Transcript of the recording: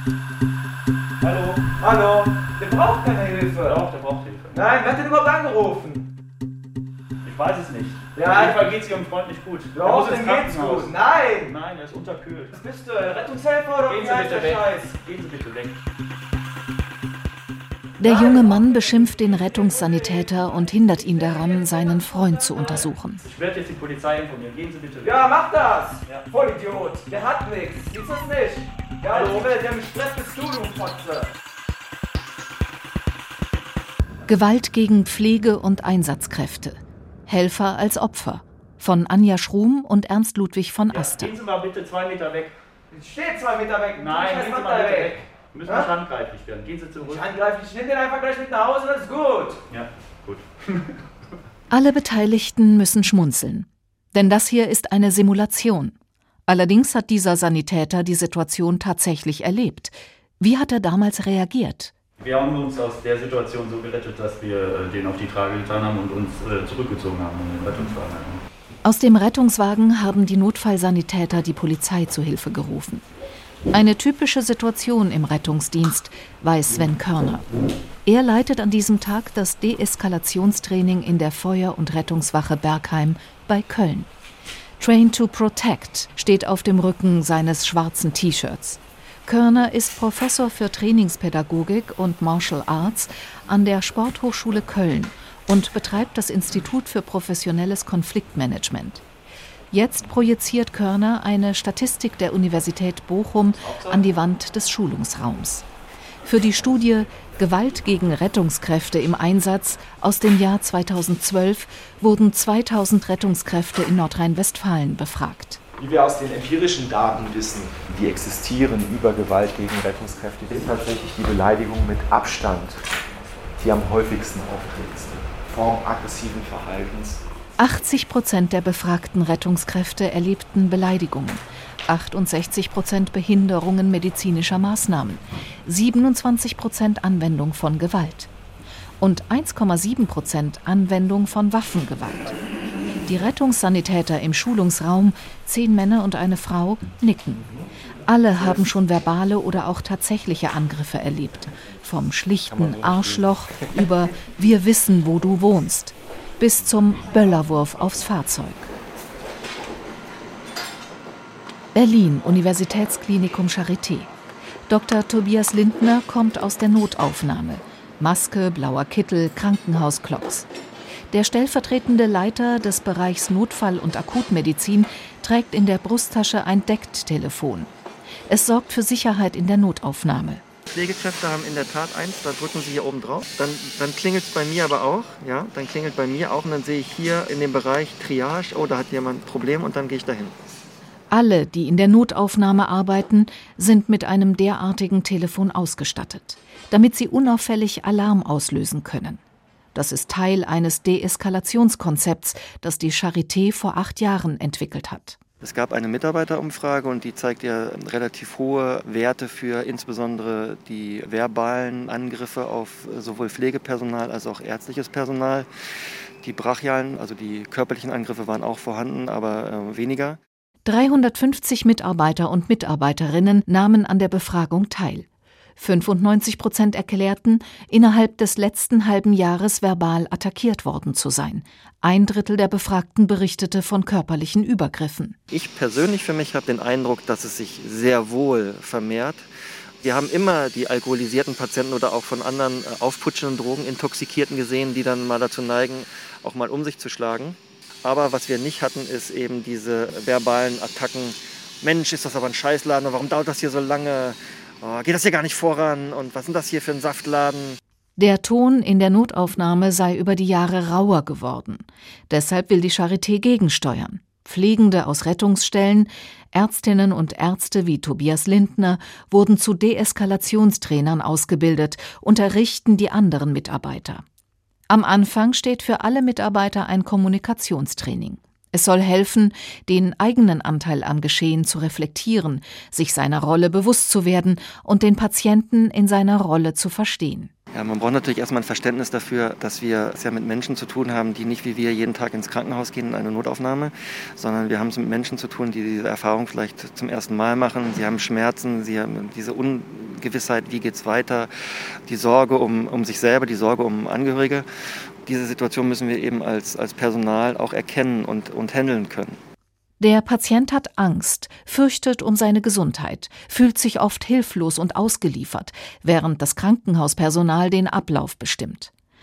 Hallo? Hallo? Der braucht keine Hilfe. Doch, der braucht Hilfe. Nein, wer hat denn überhaupt angerufen? Ich weiß es nicht. Ja, Auf jeden Fall geht es Ihrem Freund nicht gut. Doch, dem geht's gut. Nein! Nein, er ist unterkühlt. Was bist du? Rettungshelfer oder Gehen wie Sie bitte der weg. Scheiß? Gehen Sie bitte weg. Der junge Mann beschimpft den Rettungssanitäter und hindert ihn daran, seinen Freund zu untersuchen. Ich werde jetzt die Polizei informieren. Gehen Sie bitte weg. Ja, mach das! Ja. Vollidiot! Der hat nichts. Siehst du es nicht? Ja, Hallo? Welt, der mich Stress bist du, du Fotze. Gewalt gegen Pflege- und Einsatzkräfte. Helfer als Opfer. Von Anja Schrum und Ernst Ludwig von Ja, Aster. gehen Sie mal bitte zwei Meter weg. Ich stehe zwei Meter weg. Nein, gehen Sie mal bitte weg. Wir müssen Ja? nicht handgreiflich werden. Gehen Sie zurück. Ich angreife, ich nehme den einfach gleich mit nach Hause, das ist gut. Ja, gut. Alle Beteiligten müssen schmunzeln. Denn das hier ist eine Simulation. Allerdings hat dieser Sanitäter die Situation tatsächlich erlebt. Wie hat er damals reagiert? Wir haben uns aus der Situation so gerettet, dass wir äh, den auf die Trage getan haben und uns äh, zurückgezogen haben und den Rettungswagen. Aus dem Rettungswagen haben die Notfallsanitäter die Polizei zu Hilfe gerufen. Eine typische Situation im Rettungsdienst, weiß Sven Körner. Er leitet an diesem Tag das Deeskalationstraining in der Feuer- und Rettungswache Bergheim bei Köln. Train to Protect steht auf dem Rücken seines schwarzen T-Shirts. Körner ist Professor für Trainingspädagogik und Martial Arts an der Sporthochschule Köln und betreibt das Institut für professionelles Konfliktmanagement. Jetzt projiziert Körner eine Statistik der Universität Bochum an die Wand des Schulungsraums. Für die Studie Gewalt gegen Rettungskräfte im Einsatz aus dem Jahr 2012 wurden 2000 Rettungskräfte in Nordrhein-Westfalen befragt. Wie wir aus den empirischen Daten wissen, die existieren über Gewalt gegen Rettungskräfte, ist tatsächlich die Beleidigung mit Abstand die am häufigsten auftretendste Form aggressiven Verhaltens. 80 Prozent der befragten Rettungskräfte erlebten Beleidigungen, 68 Prozent Behinderungen medizinischer Maßnahmen, 27 Prozent Anwendung von Gewalt und 1,7 Prozent Anwendung von Waffengewalt. Die Rettungssanitäter im Schulungsraum, zehn Männer und eine Frau, nicken. Alle haben schon verbale oder auch tatsächliche Angriffe erlebt. Vom schlichten Arschloch über Wir wissen, wo du wohnst bis zum Böllerwurf aufs Fahrzeug. Berlin, Universitätsklinikum Charité. Dr. Tobias Lindner kommt aus der Notaufnahme. Maske, blauer Kittel, Krankenhausklocks. Der stellvertretende Leiter des Bereichs Notfall- und Akutmedizin trägt in der Brusttasche ein Dekttelefon. Es sorgt für Sicherheit in der Notaufnahme. Pflegekräfte haben in der Tat eins, da drücken sie hier oben drauf. Dann, dann klingelt es bei mir aber auch, ja, dann klingelt bei mir auch und dann sehe ich hier in dem Bereich Triage, oh, da hat jemand ein Problem und dann gehe ich dahin. Alle, die in der Notaufnahme arbeiten, sind mit einem derartigen Telefon ausgestattet, damit sie unauffällig Alarm auslösen können. Das ist Teil eines Deeskalationskonzepts, das die Charité vor acht Jahren entwickelt hat. Es gab eine Mitarbeiterumfrage und die zeigt ja relativ hohe Werte für insbesondere die verbalen Angriffe auf sowohl Pflegepersonal als auch ärztliches Personal. Die brachialen, also die körperlichen Angriffe waren auch vorhanden, aber äh, weniger. 350 Mitarbeiter und Mitarbeiterinnen nahmen an der Befragung teil. 95 Prozent erklärten, innerhalb des letzten halben Jahres verbal attackiert worden zu sein. Ein Drittel der Befragten berichtete von körperlichen Übergriffen. Ich persönlich für mich habe den Eindruck, dass es sich sehr wohl vermehrt. Wir haben immer die alkoholisierten Patienten oder auch von anderen äh, aufputschenden Drogen Intoxikierten gesehen, die dann mal dazu neigen, auch mal um sich zu schlagen. Aber was wir nicht hatten, ist eben diese verbalen Attacken. Mensch, ist das aber ein Scheißladen warum dauert das hier so lange? Oh, geht das hier gar nicht voran? Und was denn das hier für ein Saftladen? Der Ton in der Notaufnahme sei über die Jahre rauer geworden. Deshalb will die Charité gegensteuern. Pflegende aus Rettungsstellen, Ärztinnen und Ärzte wie Tobias Lindner wurden zu Deeskalationstrainern ausgebildet, unterrichten die anderen Mitarbeiter. Am Anfang steht für alle Mitarbeiter ein Kommunikationstraining. Es soll helfen, den eigenen Anteil am Geschehen zu reflektieren, sich seiner Rolle bewusst zu werden und den Patienten in seiner Rolle zu verstehen. Ja, man braucht natürlich erstmal ein Verständnis dafür, dass wir es ja mit Menschen zu tun haben, die nicht wie wir jeden Tag ins Krankenhaus gehen in eine Notaufnahme, sondern wir haben es mit Menschen zu tun, die diese Erfahrung vielleicht zum ersten Mal machen. Sie haben Schmerzen, sie haben diese Ungewissheit, wie geht es weiter, die Sorge um, um sich selber, die Sorge um Angehörige. Diese Situation müssen wir eben als, als Personal auch erkennen und, und handeln können. Der Patient hat Angst, fürchtet um seine Gesundheit, fühlt sich oft hilflos und ausgeliefert, während das Krankenhauspersonal den Ablauf bestimmt.